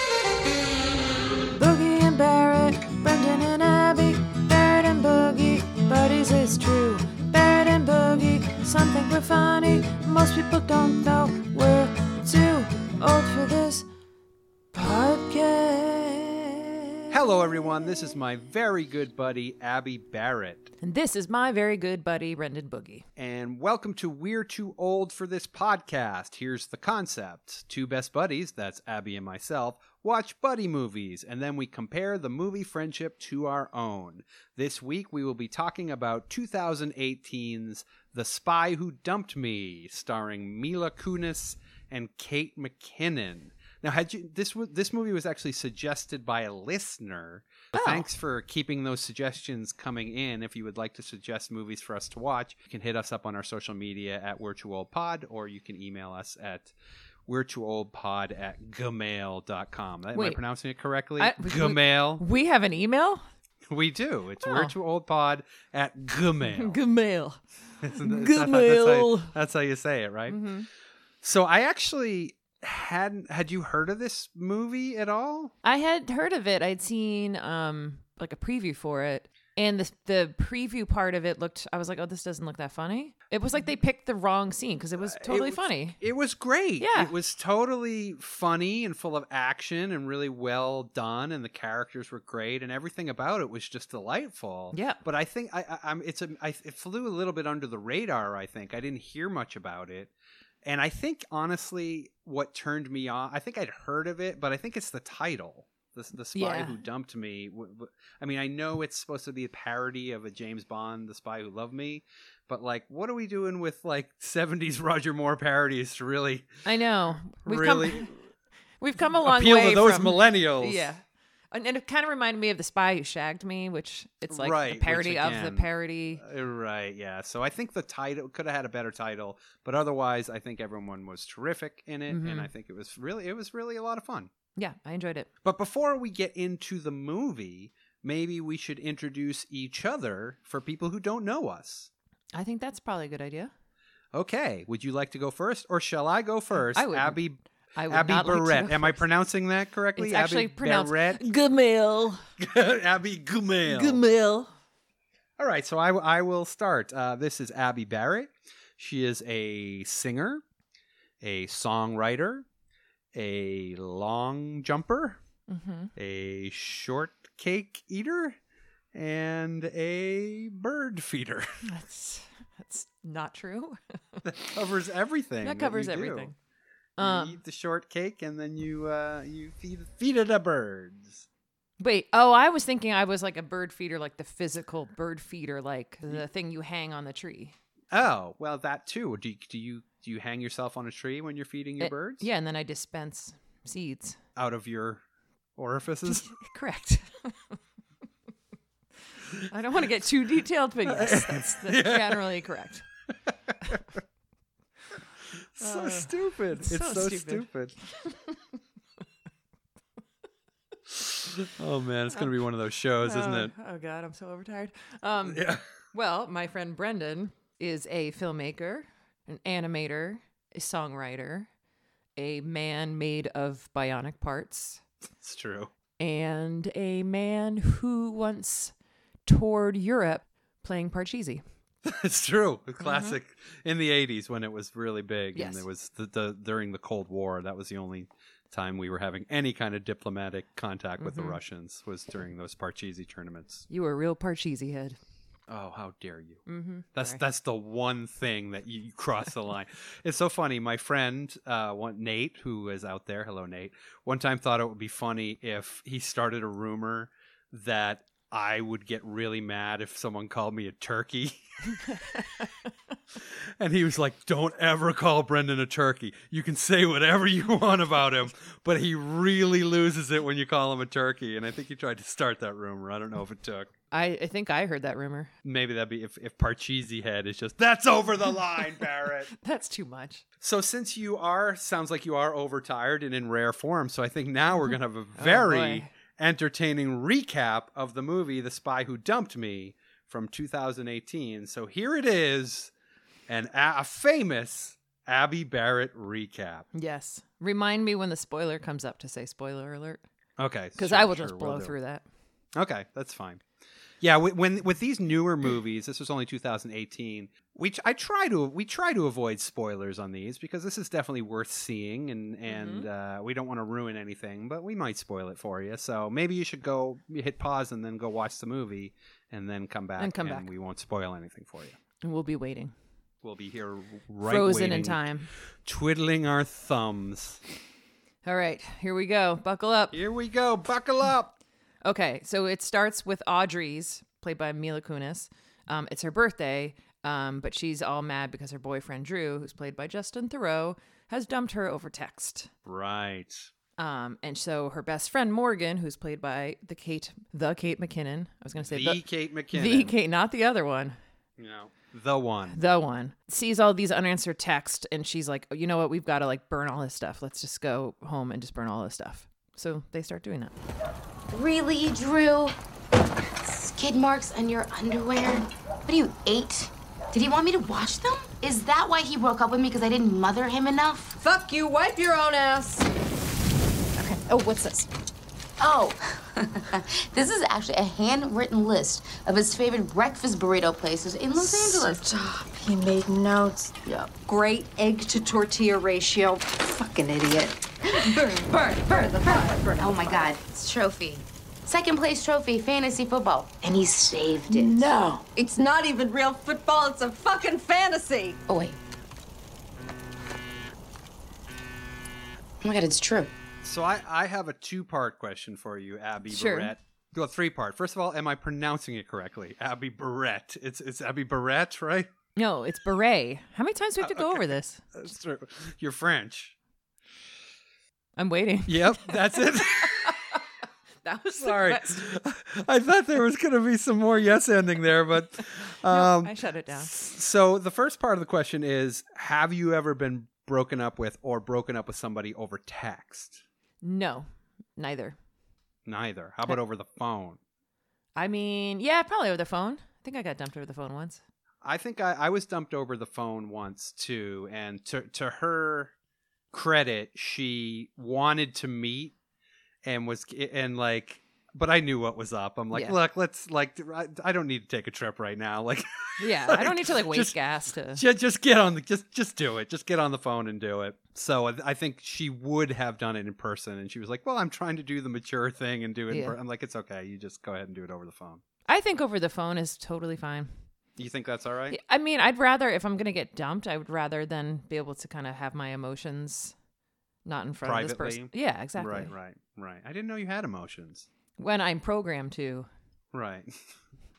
Some think we're funny, most people don't though. We're too old for this podcast. Hello, everyone. This is my very good buddy, Abby Barrett. And this is my very good buddy, Brendan Boogie. And welcome to We're Too Old for This podcast. Here's the concept two best buddies, that's Abby and myself, watch buddy movies, and then we compare the movie friendship to our own. This week, we will be talking about 2018's The Spy Who Dumped Me, starring Mila Kunis and Kate McKinnon. Now, had you this was this movie was actually suggested by a listener. Thanks for keeping those suggestions coming in. If you would like to suggest movies for us to watch, you can hit us up on our social media at We're Too Old Pod, or you can email us at We're Too Old Pod at gmail.com. Am I Wait. pronouncing it correctly? I- we- gmail. We have an email? We do. It's Oh. We're Too Old Pod at gmail. Good mail. Isn't that- that's how- that's how- Gmail. Mm-hmm. That's how you say it, right? So I actually hadn't had you heard of this movie at all? I had heard of it. I'd seen um like a preview for it. And the the preview part of it looked I was like, "Oh, this doesn't look that funny." It was like they picked the wrong scene because it was totally Uh, was- funny. It was great. Yeah. It was totally funny and full of action and really well done and the characters were great and everything about it was just delightful. Yeah. But I think I, I I'm it's a I it flew a little bit under the radar, I think. I didn't hear much about it. And I think honestly what turned me on I think I'd heard of it, but I think it's the title. The, the spy Yeah. who dumped me. W- w- I mean, I know it's supposed to be a parody of a James Bond, The Spy Who Loved Me, but like what are we doing with like 70s roger moore parodies to really I know. We've really come We've come a long appeal way to those from millennials Yeah. And, and it kind of reminded me of The Spy Who Shagged Me, which it's like a Right, which parody of the again- parody. Uh, right yeah so i think the title could have had a better title but otherwise i think everyone was terrific in it Mhm. and i think it was really it was really a lot of fun Yeah, I enjoyed it. but before we get into the movie maybe we should introduce each other for people who don't know us I think that's probably a good idea. okay would you like to go first or shall i go first I would- abby I would abby not barrett Like to go am i first. pronouncing that correctly It's actually abby pronounced barrett Gamil. abby Gumail. Gamil. All right, so I, I will start. Uh, this is Abby Barrett. She is a singer, a songwriter, a long jumper, Mm-hmm. a shortcake eater, and a bird feeder. That's that's not true. that covers everything. that you covers do. everything. You Um, eat the shortcake, and then you uh, you feed feed it to birds. wait. Oh, I was thinking I was like a bird feeder, like the physical bird feeder, like the thing you hang on the tree. Oh well, that too. Do you, do you do you hang yourself on a tree when you're feeding your Uh, birds? Yeah, and then I dispense seeds. out of your orifices. Correct. I don't want to get too detailed, but yes, that's, that's generally correct. so Uh, stupid. It's so so, stupid. stupid. oh man, it's gonna be one of those shows, isn't oh, it? Oh God, I'm so overtired. Um, Yeah. Well, my friend Brendan is a filmmaker, an animator, a songwriter, a man made of bionic parts, It's true. and a man who once toured Europe playing Parcheesi. It's true. A classic in the eighties when it was really big Yes. and it was the, the during the Cold War, that was the only time we were having any kind of diplomatic contact with the Russians was during those Parcheesi tournaments. You were a real Parcheesi head. Oh, how dare you. Mm-hmm. That's Sorry. that's the one thing that you, you cross the line. It's so funny. My friend, uh, one Nate, who is out there, hello Nate. One time thought it would be funny if he started a rumor that I would get really mad if someone called me a turkey. and he was like, "Don't ever call Brendan a turkey. You can say whatever you want about him, but he really loses it when you call him a turkey." And I think he tried to start that rumor. I don't know if it took I, I think I heard that rumor. maybe that'd be if, if Parcheesi head is just that's over the line, Barrett. That's too much. so since you are sounds like you are overtired and in rare form, so I think now we're gonna have a very Oh, boy. entertaining recap of the movie The Spy Who Dumped Me from 2018. So here it is, an a, a famous Abby Barrett recap. Yes. Remind me when the spoiler comes up to say spoiler alert, Okay, because sure, I will sure, just will blow do. through that. Okay, that's fine. Yeah, wi- when with these newer movies, this was only 2018. We I try to we try to avoid spoilers on these because this is definitely worth seeing, and and Mm-hmm. uh, we don't want to ruin anything, but we might spoil it for you. So maybe you should go you hit pause and then go watch the movie, and then come back And come back. We won't spoil anything for you. And we'll be waiting, We'll be here right frozen in waiting, time. twiddling our thumbs. All right, here we go. Buckle up. Here we go. Buckle up. Okay, so it starts with Audrey's, played by Mila Kunis. Um, it's her birthday, um, but she's all mad because her boyfriend Drew, who's played by Justin Thoreau, has dumped her over text. Right. Um, and so her best friend Morgan, who's played by the Kate, the Kate McKinnon. I was going to say The, the, Kate McKinnon. the Kate, not the other one. You know, the one. the one sees all these unanswered texts and she's like oh, you know what we've got to like burn all this stuff let's just go home and just burn all this stuff so they start doing that Really, Drew? Skid marks on your underwear? What are you, eight? Did he want me to wash them? Is that why he broke up with me because I didn't mother him enough? Fuck you, wipe your own ass. Okay. Oh, what's this? Oh, this is actually a handwritten list of his favorite breakfast burrito places in Los Angeles. Stop. He made notes. Yep. Great egg to tortilla ratio. Fucking idiot. burn, burn, burn the fire, burn. Oh my God, it's trophy. Second place trophy, fantasy football. And he saved it. No. It's not even real football. It's a fucking fantasy. Oh, wait. Oh my God, it's true. So I, I have a two part question for you, Abby Sure. Barrett. Well, three part. First of all, am I pronouncing it correctly? Abby Barrett. It's it's Abby Barrett, right? no it's beret how many times do we Uh, have to go over this That's true. You're French. i'm waiting Yep, that's it. that was Sorry. the question. I thought there was going to be some more yes ending there, but um, i shut it down So the first part of the question is: Have you ever been broken up with or broken up with somebody over text? no neither Neither. How Uh, about over the phone? i mean yeah probably over the phone i think i got dumped over the phone once I think I, I was dumped over the phone once too, and to to her credit, she wanted to meet and was and like. But I knew what was up. I'm like, Yeah. look, let's like, I- I don't need to take a trip right now. Like, yeah i don't need to like waste Just- gas to just, just get on the just just do it just get on the phone and do it so I, I think she would have done it in person and she was like well i'm trying to do the mature thing and do it in Yeah. per-. i'm like it's okay you just go ahead and do it over the phone i think over the phone is totally fine you think that's all right I mean, I'd rather if I'm gonna get dumped, I would rather than be able to kind of have my emotions not in front of this person. Privately. Yeah, exactly. right right right i didn't know you had emotions When I'm programmed to right